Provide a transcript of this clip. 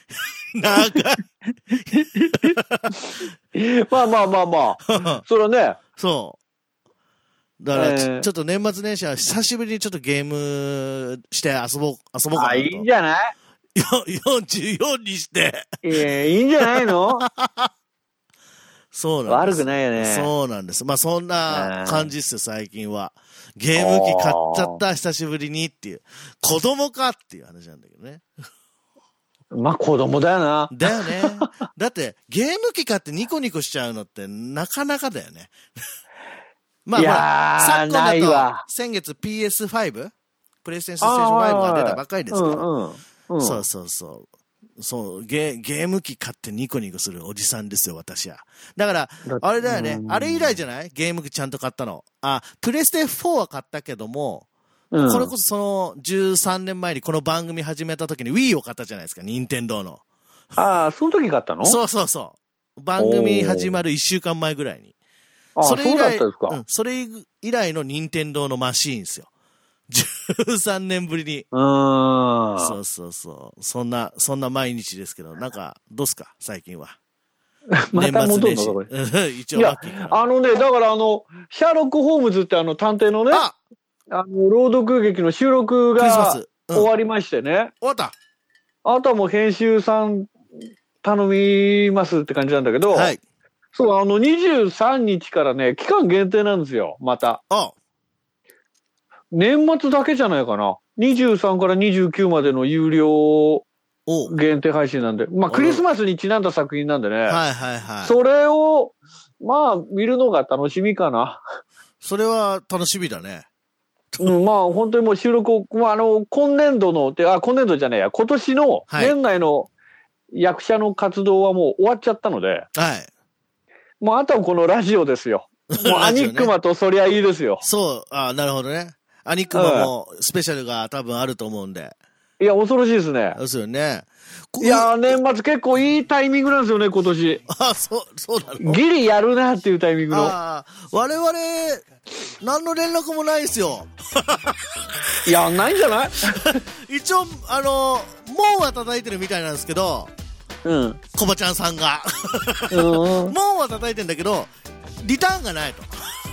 長まあまあまあまい あ。。それはね、そう。だからち、えーちょっと年末年始は久しぶりにちょっとゲームして遊ぼう、遊ぼうかなあ、と。いいんじゃないよ44にして。いやいいんじゃな いのそうなんで悪す。くないよね。そうなんです。まあそんな感じっすよ、最近は。ゲーム機買っちゃった、久しぶりにっていう。子供かっていう話なんだけどね。まあ子供だよな。だよ ね。だって、ゲーム機買ってニコニコしちゃうのってなかなかだよね。 まあいまあ、や昨ー、今ないだわと。、先月 PS5? プレイステーション5が出たばっかりですうかんら。うん。うんそうそうそう。そう、ゲー、ゲーム機買ってニコニコするおじさんですよ、私は。だから、あれだよね。あれ以来じゃないゲーム機ちゃんと買ったの。あ、プレステ4は買ったけども、うんこれこそその13年前にこの番組始めた時に Wii を買ったじゃないですか、任天堂の。ああ、その時買ったのそうそうそう。番組始まる1週間前ぐらいに。あそそれ以うだっ来、たですか。うん、それ以来の任天堂のマシーンですよ。13年ぶりに。うーん。そうそうそう。そんな、そんな毎日ですけど、なんか、どうっすか最近は。 また戻るの年そこ末に年始。 うん一応いやマッキーから、あのね、だからあの、シャーロック・ホームズってあの探偵のね、ああの、朗読劇の収録クリスマがス。うん、終終わりましてね、わった。あとはもう編集さん頼みますって感じなんだけど、はい。そう、あの、23日からね、期間限定なんですよ、また。あ年末だけじゃないかな。23から29までの有料おう限定配信なんで、まあ、クリスマスにちなんだ作品なんでね、はいはいはい。それを、まあ、見るのが楽しみかな。それは楽しみだね。うん、まあ、本当にもう収録を、まあ、あの、今年度の、であ、今年度じゃないや、今年のはい年内の役者の活動はもう終わっちゃったので、はい。もうあとはこのラジオで すよ。もうアラジオニねックマとそりゃいいですよ。そう、あなるほどね。アニックマもスペシャルが多分あると思うんで。いや、恐ろしいですね。ですよね。こいやー、年末結構いいタイミングなんですよね、今年。 あ、そう、そうなのギリやるなっていうタイミングの。ああ、我々、何の連絡もないですよ。いや、ないんじゃない一応、あの、門は叩いてるみたいなんですけど、うん。うん。コバちゃんさんが。門は叩いてんだけど、リターンがないと。